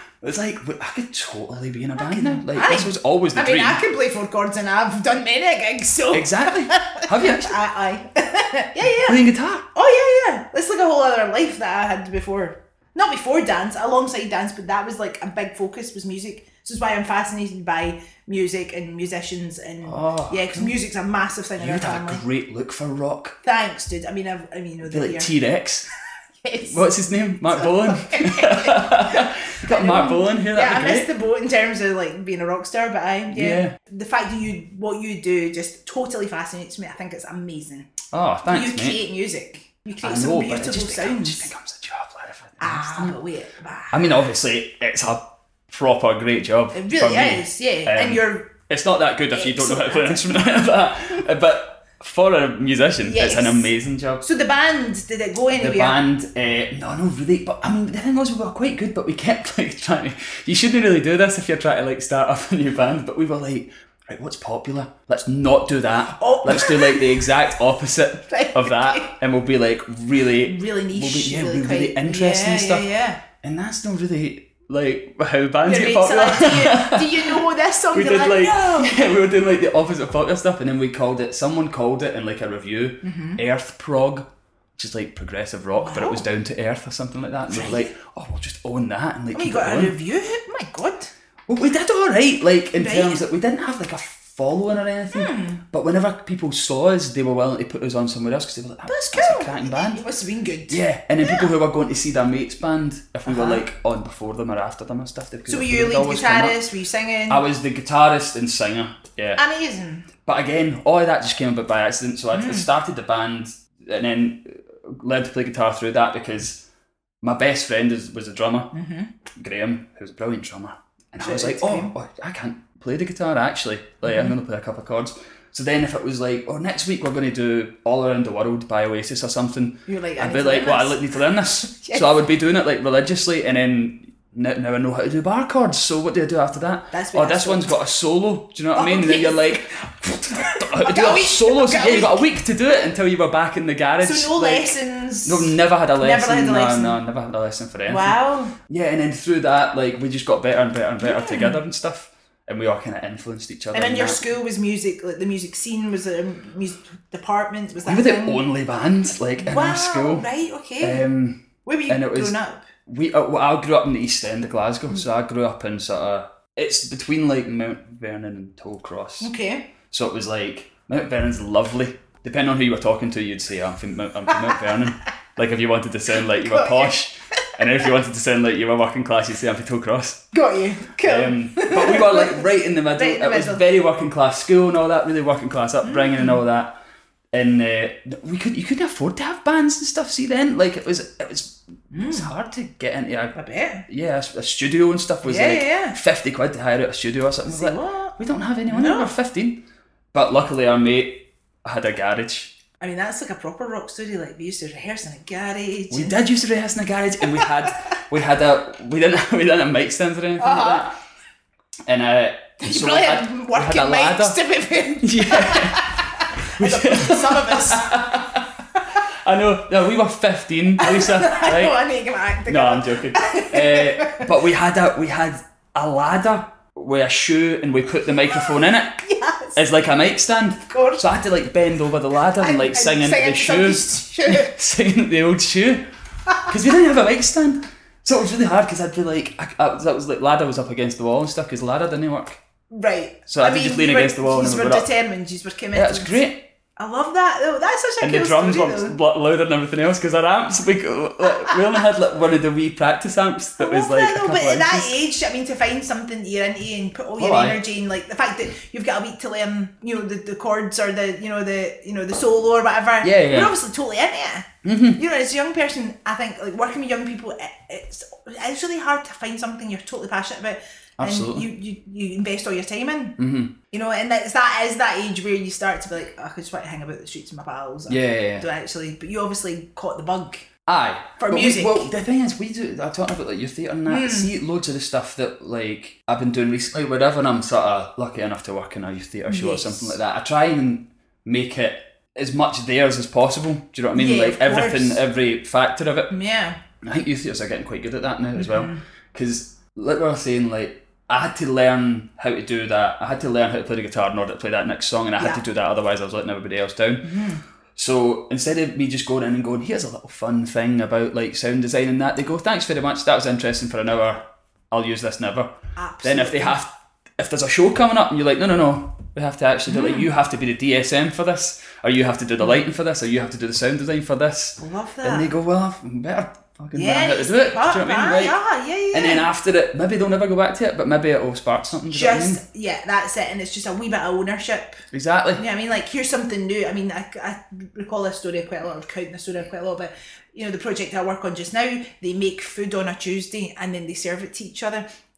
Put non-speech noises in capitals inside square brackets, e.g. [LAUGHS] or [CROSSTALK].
was like w- I could totally be in a band could- now. Like aye. this was always the I mean, dream. I can play four chords and I've done many gigs, so. [LAUGHS] Exactly. Have you actually Aye, aye. yeah, yeah. playing guitar? [LAUGHS] Oh, yeah, yeah. That's like a whole other life that I had before. Not before dance, alongside dance, but that was like a big focus was music. This is why I'm fascinated by music and musicians and Oh. yeah, because music's a massive thing in You our would have family. a great look for rock. Thanks, dude. I mean, I've, I mean, with Be the like ear. [LAUGHS] T Rex. Yes. What's his name? [LAUGHS] Mark Bolan. [LAUGHS] you got Mark Bolan here. yeah, I That'd be missed great. the boat in terms of like being a rock star, but I yeah. Yeah. The fact that you what you do just totally fascinates me. I think it's amazing. Oh, you thanks, mate. create music. You I create know, some but beautiful it just, become, just sounds. becomes a job. Like, if it- Ah, but wait, bah. I mean, obviously, it's a proper great job. it for really me. is. Yeah, and Um, you're It's not that good if you don't know how to play an instrument, [LAUGHS] but, but for a musician, it's an Yes. amazing job. so the band. Did it go The anywhere? band, uh, no, no, really. But I mean, the thing was, we were quite good, but we kept [LAUGHS] like trying. to- You shouldn't really do this if you're trying to like start up a new band. But we were like, right, what's popular? Let's not do that. Oh. Let's do like the exact [LAUGHS] opposite Right, of that, okay. and we'll be like really, Really niche. We'll be, yeah, really, we'll be really quite- interesting yeah, and stuff. Yeah, yeah. And that's not really like how bands You're get right, so popular. like, [LAUGHS] do, you, do you know this song? we You're did like no. [LAUGHS] yeah, we were doing like the opposite of popular stuff, and then we called it. Someone called it in like a review, Mm-hmm. Earth Prog, which is like progressive rock, but it was down to earth or something like that. And we were like, oh, we'll just own that and like We keep it got a going. review. My God. Well, we did all right, like in Right. Hmm. terms that we didn't have like a following or anything, but whenever people saw us, they were willing to put us on somewhere else because they were like, that's, that's cool. a cracking band. It must have been good. Yeah, and then people who were going to see their mates band, if we were like on before them or after them and stuff, they Uh-huh. So were you a lead guitarist? Were you singing? I was the guitarist and singer. Yeah. Amazing. But again, all of that just came about by accident. So I Hmm. I started the band and then learned to play guitar through that because my best friend is, was a drummer, Mm-hmm. Graham, who's a brilliant drummer. And I was like, oh, oh, I can't play the guitar actually. Like, Mm-hmm. I'm going to play a couple of chords. So then if it was like, oh, next week we're going to do All Around the World by Oasis or something, You're like, I I'd need be to like, learn well, I this." li- need to [LAUGHS] learn this. So I would be doing it like religiously and then. Now, now I know how to do bar chords, so what do I do after that? That's oh, what I this thought. one's got a solo. Do you know what I mean? And then Okay. you're like, how [LAUGHS] Oh, to do got a it week, I've solos. got Yeah, a you got a week to do it until you were back in the garage. So no like- lessons. No, never had a lesson. had a no, lesson. no, never had a lesson for anything. Wow. Yeah, and then through that, like we just got better and better and better together and stuff, and we all kind of influenced each other. And in your that. school was music, like the music scene was a music department. Was that? we were the thing? only band like in Mm. wow. our school. Right. Okay. Um, Where were you and it was- grown up? we uh, well, I grew up in the East End of Glasgow, so Mm. I grew up in sort of it's between like Mount Vernon and Tollcross. Okay. So it was like Mount Vernon's lovely. Depending on who you were talking to, you'd say I'm from Mount, I'm [LAUGHS] from Mount Vernon. Like if you wanted to sound like you were Got you. posh, and if you wanted to sound like you were working class, you'd say I'm from Tollcross. Got you. Cool. [LAUGHS] Um, but we were like right in the middle. Right in the it middle. Mm. was very working class school and all that, really working class upbringing and all that. And uh, we could you couldn't afford to have bands and stuff. See then, like it was it was Mm. it's hard to get into I a bet. yeah a, a studio and stuff was Yeah, like yeah, yeah. fifty quid to hire out a studio or something. Like, what? we don't have anyone. No. We're 15. But luckily, our mate had a garage. I mean, that's like a proper rock studio. Like we used to rehearse in a garage. We did used to rehearse in a garage, and we [LAUGHS] had we had a we didn't [LAUGHS] we didn't have mic stands or anything like that. And uh, so Uh-huh. Probably [LAUGHS] had, working mics to be fair. [LAUGHS] yeah, [LAUGHS] Some of [LAUGHS] us. [LAUGHS] I know. No, we were 15, [LAUGHS] Lisa. I know Right? I need to get my act No, together. I'm joking. Uh, but we had a we had a ladder with a shoe, and we put the microphone in it [LAUGHS] [LAUGHS] Yes. as like a mic stand. Of course. So I had to like bend over the ladder and, like sing into the shoes. [LAUGHS] shoes. [LAUGHS] singing the old shoe because we didn't have a mic stand. So it was really hard because I'd be like, I, I, that was like ladder was up against the wall and stuff because ladder didn't work. Right. So I could just lean you against the wall and These then were we're up. determined. These were committed. Yeah, it's great. I love that. though. That's such a And cool the drums story, were though. lo- louder than everything else because our amps, we, go- like, we only had like one of the wee practice amps that was Love like that, a though, couple but at of that inches. age, I mean, to find something that you're into and put all your Oh, aye. energy and like the fact that you've got a week to learn, you know, the, the chords or the you know the you know the solo or whatever. Yeah, yeah. You're obviously totally into it. Mm-hmm. You know, as a young person, I think like working with young people, it, it's it's really hard to find something you're totally passionate about. Absolutely. And you, you, you invest all your time in. Mm-hmm. You know, and that's that is that age where you start to be like, oh, I just want to hang about the streets with my pals. or Yeah, yeah, yeah. Don't actually, but you obviously caught the bug. Aye. For But we- music. Hmm. well, the thing is, we do. I talking about like your theatre and that. See, loads of the stuff that like I've been doing recently, wherever I'm sort of lucky enough to work in a youth theatre show Yes. or something like that, I try and make it as much theirs as possible. Do you know what I mean? Yeah, like of everything, course. every factor of it. Yeah. I think youth theatres are getting quite good at that now as well. 'Cause well, because like we were saying, like I had to learn how to do that. I had to learn how to play the guitar in order to play that next song, and I Yeah. had to do that. Otherwise, I was letting everybody else down. So instead of me just going in and going, here's a little fun thing about like sound design and that, they go, thanks very much. That was interesting for an hour. I'll use this never. Then if they have, if there's a show coming up and you're like, no, no, no, we have to actually do it. Hmm. Like, you have to be the DSM for this, or you have to do the lighting for this, or you have to do the sound design for this. Love Then they that. go, well, I've better fucking Yeah, learn how to it's do it. Do you know part what I mean? of Like, that, yeah, yeah, yeah. and then after it, maybe they'll never go back to it, but maybe it'll spark something. do you know what I mean? just yeah, that's it, and it's just a wee bit of ownership. exactly. Yeah, I mean, like here's something new. I mean, I, I recall this story quite a lot, or count this story quite a lot, but you know, the project I work on just now, they make food on a Tuesday and then they serve it to each other.